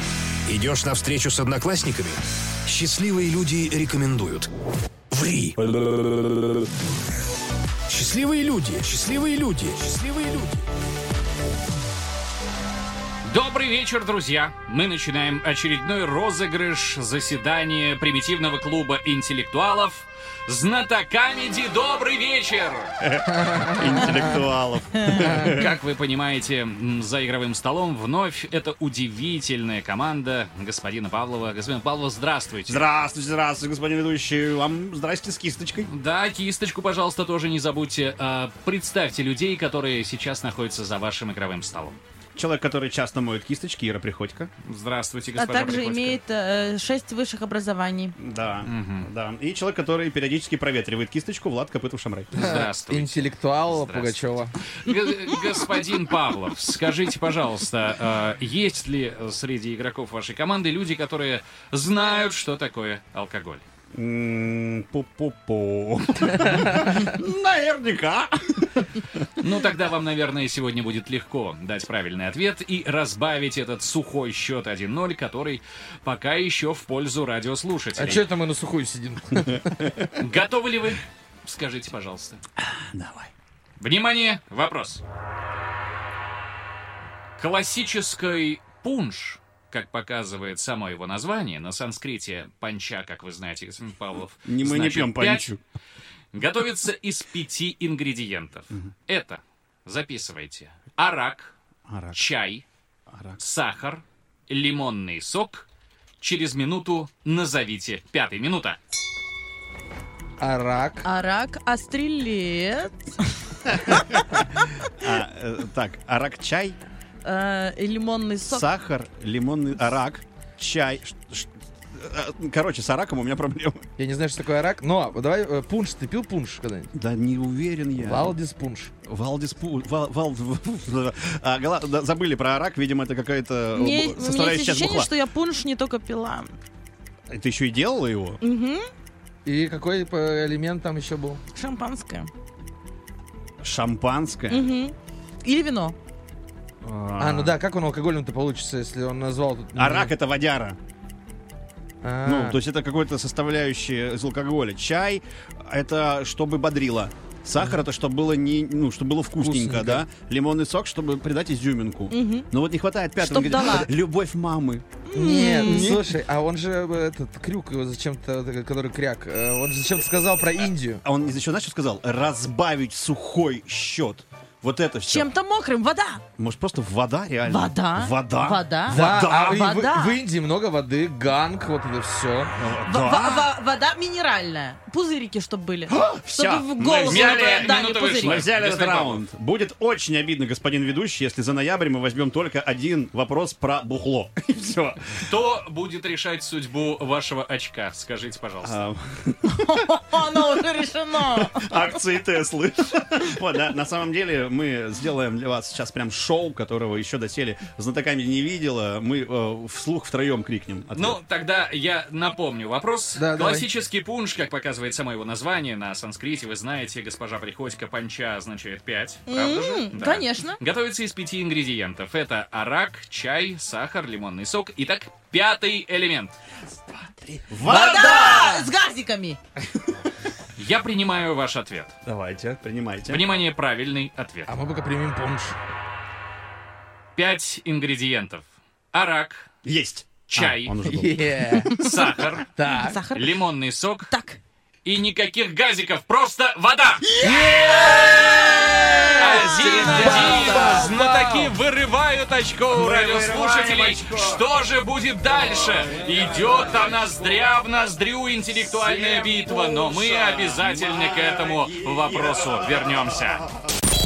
Идешь на встречу с одноклассниками? Счастливые люди рекомендуют. Ври. Счастливые люди, счастливые люди, счастливые люди. Добрый вечер, друзья! Мы начинаем очередной розыгрыш заседания примитивного клуба интеллектуалов «Знатокамеди. Добрый вечер!» интеллектуалов. Как вы понимаете, м, за игровым столом вновь это удивительная команда господина Павлова. Господин Павлов, здравствуйте! Здравствуйте, здравствуйте, господин ведущий. Вам здрасте с кисточкой. Да, кисточку, пожалуйста, тоже не забудьте. А, Представьте людей, которые сейчас находятся за вашим игровым столом. Человек, который часто моет кисточки, Ира Приходько. Здравствуйте, А госпожа также Приходько. имеет э, шесть высших образований. Да, да. И человек, который периодически проветривает кисточку, Влад Копытов Шамрай. Здравствуйте. Интеллектуала Здравствуйте. Пугачева. Г- Господин Павлов, скажите, пожалуйста, э, есть ли среди игроков вашей команды люди, которые знают, что такое алкоголь? М, Пу-пу-пу. Наверняка. Ну, тогда вам, наверное, сегодня будет легко дать правильный ответ и разбавить этот сухой счет 1-0, который пока еще в пользу радиослушателей. А что это мы на сухую сидим? Готовы ли вы? Скажите, пожалуйста. Давай. Внимание, вопрос. Классический пунш, как показывает само его название, на санскрите панча, как вы знаете, господин Павлов. Не, мы не значит, пьем пять, панчу. Готовится из пяти ингредиентов. Это, записывайте, арак, Арак. чай, Арак. сахар, лимонный сок. Через минуту назовите. Пятая минута. Арак. Арак, астрелет, А, э, Так, арак-чай, э, и лимонный сок. сахар, лимонный арак, чай. Ш- ш- э, Короче, с араком у меня проблемы. Я не знаю, что такое арак. Но давай э, пунш. Ты пил пунш когда-нибудь? Да не уверен я. Валдис пунш. Валдис Пу... Вал... Вал... А, гала- да, забыли про арак, видимо, это какая-то бу- Мне, у меня составляющая есть сейчас ощущение, бухла. что я пунш не только пила. Ты еще и делала его? Мгм. И какой э, элемент там еще был? Шампанское. Э. Шампанское? Мгм. Или вино. А, ну да, как он алкогольным-то получится, если он назвал... тут- Арак это водяра. А, Ну, то есть это какой-то составляющая из алкоголя. Чай это чтобы бодрило. Сахар это чтобы было не, ну, чтобы было вкусненько, Вкусненько. да. Лимонный сок, чтобы придать изюминку. Мгм. Но вот не хватает пятого. Чтоб ингредиента. дала. Любовь мамы. Нет, Нет. слушай, а он же э, этот крюк его зачем-то, э, который кряк, э, он же зачем-то сказал про Индию. А он еще, знаешь, что сказал? Разбавить сухой счет. Вот это все. Чем-то мокрым. Вода. Может, просто вода реально? Вода. Э, Вода. Вода. Да, а и в- Вода. В, Индии много воды, ганг, вот это все. Э, Во- да. во- во- Вода минеральная. Пузырики, чтобы были. всё, Чтобы в мы голову взяли, вот дали минута пузырики. вышла. Мы взяли этот Господин раунд. Будет очень обидно, господин ведущий, если за ноябрь мы возьмем только один вопрос про бухло. И все. Кто будет решать судьбу вашего очка? Скажите, пожалуйста. А, А, Оно уже решено. Акции Теслы. Вот, да, на самом деле мы сделаем для вас сейчас прям шоу, которого еще доселе знатоками не видела. Мы э, вслух втроем крикнем. ответ. Ну, тогда я напомню вопрос. Да, давай. Классический пунш, как показывает само его название на санскрите, вы знаете, госпожа Приходько, панча означает пять, правда же? М, Да. Конечно. Готовится из пяти ингредиентов. Это арак, чай, сахар, лимонный сок. Итак, пятый элемент. Вода! С газиками. Я принимаю ваш ответ. Давайте, принимайте. Внимание, правильный ответ. А мы пока примем помощь. Пять ингредиентов. Арак, Есть. чай, А, он уже был. Е, сахар, Так. Сахар. лимонный сок Так. и никаких газиков, просто вода. Ребята! Один-один. Знатоки вырывают очко у радиослушателей. Что же будет дальше? Идет она зря в ноздрю интеллектуальная битва, но мы обязательно к этому вопросу вернемся.